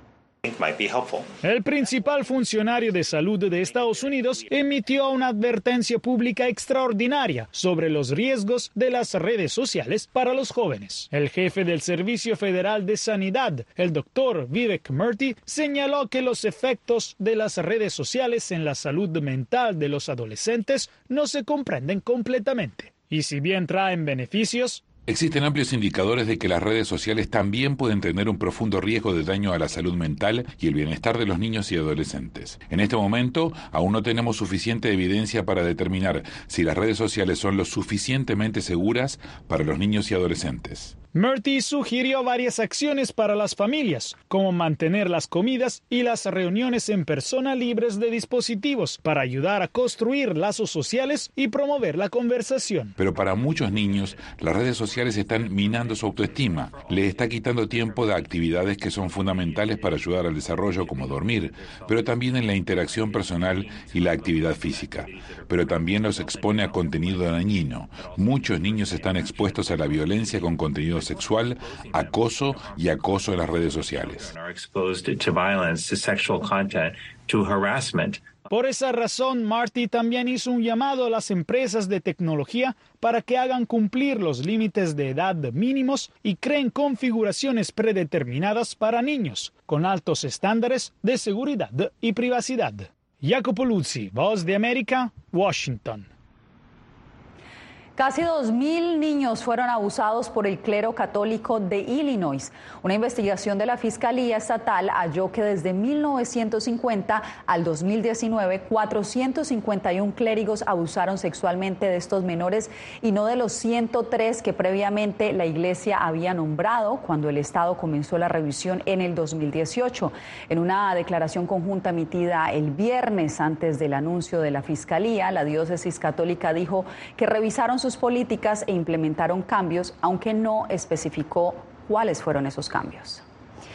El principal funcionario de salud de Estados Unidos emitió una advertencia pública extraordinaria sobre los riesgos de las redes sociales para los jóvenes. El jefe del Servicio Federal de Sanidad, el doctor Vivek Murthy, señaló que los efectos de las redes sociales en la salud mental de los adolescentes no se comprenden completamente. Y si bien traen beneficios, Existen amplios indicadores de que las redes sociales también pueden tener un profundo riesgo de daño a la salud mental y el bienestar de los niños y adolescentes. En este momento, aún no tenemos suficiente evidencia para determinar si las redes sociales son lo suficientemente seguras para los niños y adolescentes. Murthy sugirió varias acciones para las familias, como mantener las comidas y las reuniones en persona libres de dispositivos para ayudar a construir lazos sociales y promover la conversación. Pero para muchos niños, las redes sociales están minando su autoestima, les está quitando tiempo de actividades que son fundamentales para ayudar al desarrollo como dormir, pero también en la interacción personal y la actividad física. Pero también los expone a contenido dañino. Muchos niños están expuestos a la violencia con contenido sexual, acoso y acoso en las redes sociales. Por esa razón, Marty también hizo un llamado a las empresas de tecnología para que hagan cumplir los límites de edad mínimos y creen configuraciones predeterminadas para niños, con altos estándares de seguridad y privacidad. Jacopo Luzzi, Voz de América, Washington. Casi 2.000 niños fueron abusados por el clero católico de Illinois. Una investigación de la Fiscalía Estatal halló que desde 1950 al 2019, 451 clérigos abusaron sexualmente de estos menores y no de los 103 que previamente la Iglesia había nombrado cuando el Estado comenzó la revisión en el 2018. En una declaración conjunta emitida el viernes antes del anuncio de la Fiscalía, la diócesis católica dijo que revisaron sus políticas e implementaron cambios, aunque no especificó cuáles fueron esos cambios.